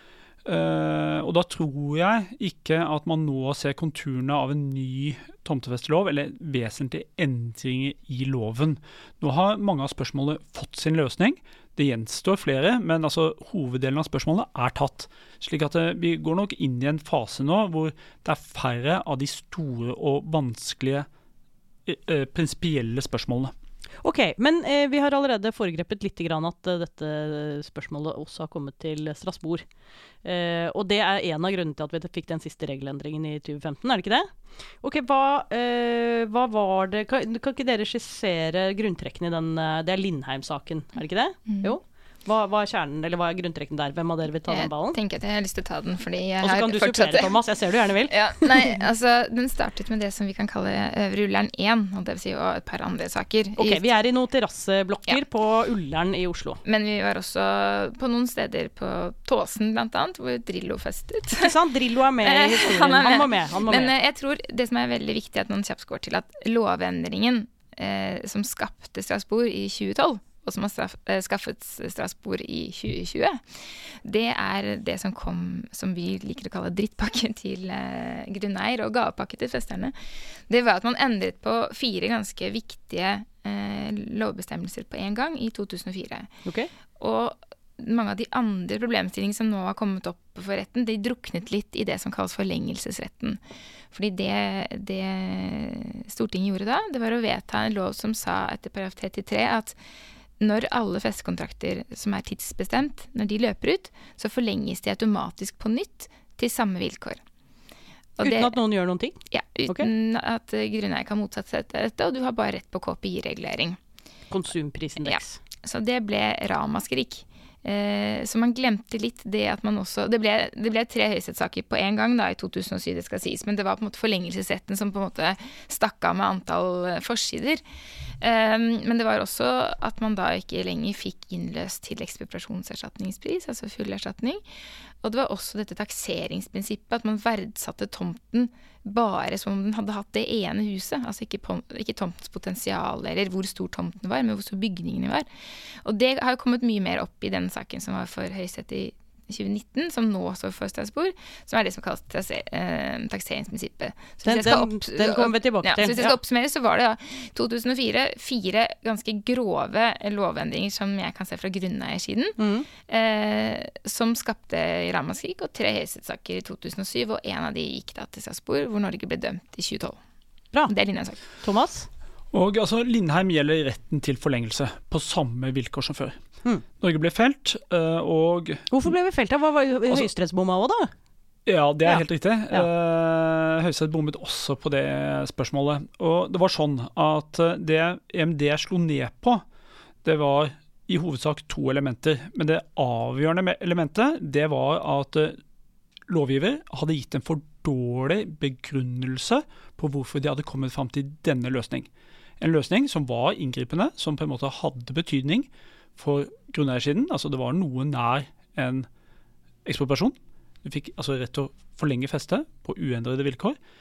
Eh, og da tror jeg ikke at man nå ser konturene av en ny tomtefestelov, eller vesentlige endringer i loven. Nå har mange av spørsmålene fått sin løsning. Det gjenstår flere, men altså, hoveddelen av spørsmålene er tatt. Slik at eh, vi går nok inn i en fase nå hvor det er færre av de store og vanskelige eh, prinsipielle spørsmålene. Ok, men eh, vi har allerede foregrepet litt grann at eh, dette spørsmålet også har kommet til Strasbourg. Eh, og det er en av grunnene til at vi fikk den siste regelendringen i 2015, er det ikke det? Ok, hva, eh, hva var det kan, kan ikke dere skissere grunntrekkene i den eh, Det er Lindheim-saken, er det ikke det? Mm. Jo. Hva, hva er kjernen, eller hva er grunntrekkene der? Hvem av dere vil ta den ballen? Jeg tenker at jeg har lyst til å ta den, fordi jeg Og så kan du supplere, Thomas. Jeg ser du gjerne vil. Ja, nei, altså Den startet med det som vi kan kalle Øvre Ullern 1, og det vil si og et par andre saker. Ok, Vi er i noen terrasseblokker Ja. på Ullern i Oslo. Men vi var også på noen steder på Tåsen blant annet, hvor Drillo festet. Ikke sant? Drillo er med i Eh, historien. han Han må med. Han må Men med. eh, jeg tror det som er veldig viktig, at noen kjapt går til at lovendringen eh, som skapte Strasbourg i 2012, og som har eh, skaffet Strasbourg i 2020, det er det som kom, som vi liker å kalle drittpakke til eh, grunneier, og gavepakke til festerne. Det var at man endret på fire ganske viktige eh, lovbestemmelser på en gang i 2004. Okay. Og mange av de andre problemstillingene som nå har kommet opp for retten, de druknet litt i det som kalles forlengelsesretten. Fordi det, det Stortinget gjorde da, det var å vedta en lov som sa etter paragraf 33 at når alle festekontrakter som er tidsbestemt, når de løper ut, så forlenges de automatisk på nytt til samme vilkår. Og Uten det- at noen gjør noen ting? ja, uten at eh, grunneier kan motsette seg dette, og du har bare rett på KPI-regulering. Konsumprisindeks. Så det ble ramaskrik. Eh, så man glemte litt det at man også Det ble, det ble tre høyesterettssaker på én gang da, i 2007, det skal sies. Men det var på en måte forlengelsesretten som på en måte stakk av med antall eh, forsider. Eh, men det var også at man da ikke lenger fikk innløst til ekspropriasjonserstatningspris, altså full erstatning. Og det var også dette takseringsprinsippet, at man verdsatte tomten bare som om den hadde hatt det ene huset. Altså ikke, ikke tomtens potensial eller hvor stor tomten var, men hvor stor bygningene var. Og det har jo kommet mye mer opp i den saken som var for Høyesterett i 2019, som nå står for Strasbourg, som er det som kalles eh, takseringsprinsippet. Så hvis Den- jeg skal den- den kommer vi tilbake ja, til, Så hvis jeg ja. skal oppsummere, så var det da 2004 fire ganske grove lovendringer som jeg kan se fra grunneiersiden, mm. eh, som skapte ramaskrik, og tre høyesterettssaker i 2007, og en av de gikk da til Strasbourg, hvor Norge ble dømt i 2012. Bra. Det er linjesak. Thomas? Og altså, Lindheim gjelder retten til forlengelse på samme vilkår som før. Hmm. Norge ble felt, eh, og Hvorfor ble vi felt? Hva var Altså- høyesterettsbomma òg, da? Ja, det er Ja. helt riktig. Eh, Høyesterett bommet også på det spørsmålet. Og det var sånn at eh, det EMD slo ned på, det var i hovedsak to elementer. Men det avgjørende elementet, det var at lovgiver hadde gitt en for dårlig begrunnelse på hvorfor de hadde kommet fram til denne løsning. En løsning som var inngripende, som på en måte hadde betydning for grunneiersiden. Altså det var noe nær en ekspropriasjon. Du fikk altså rett til å forlenge festet på uendrede vilkår.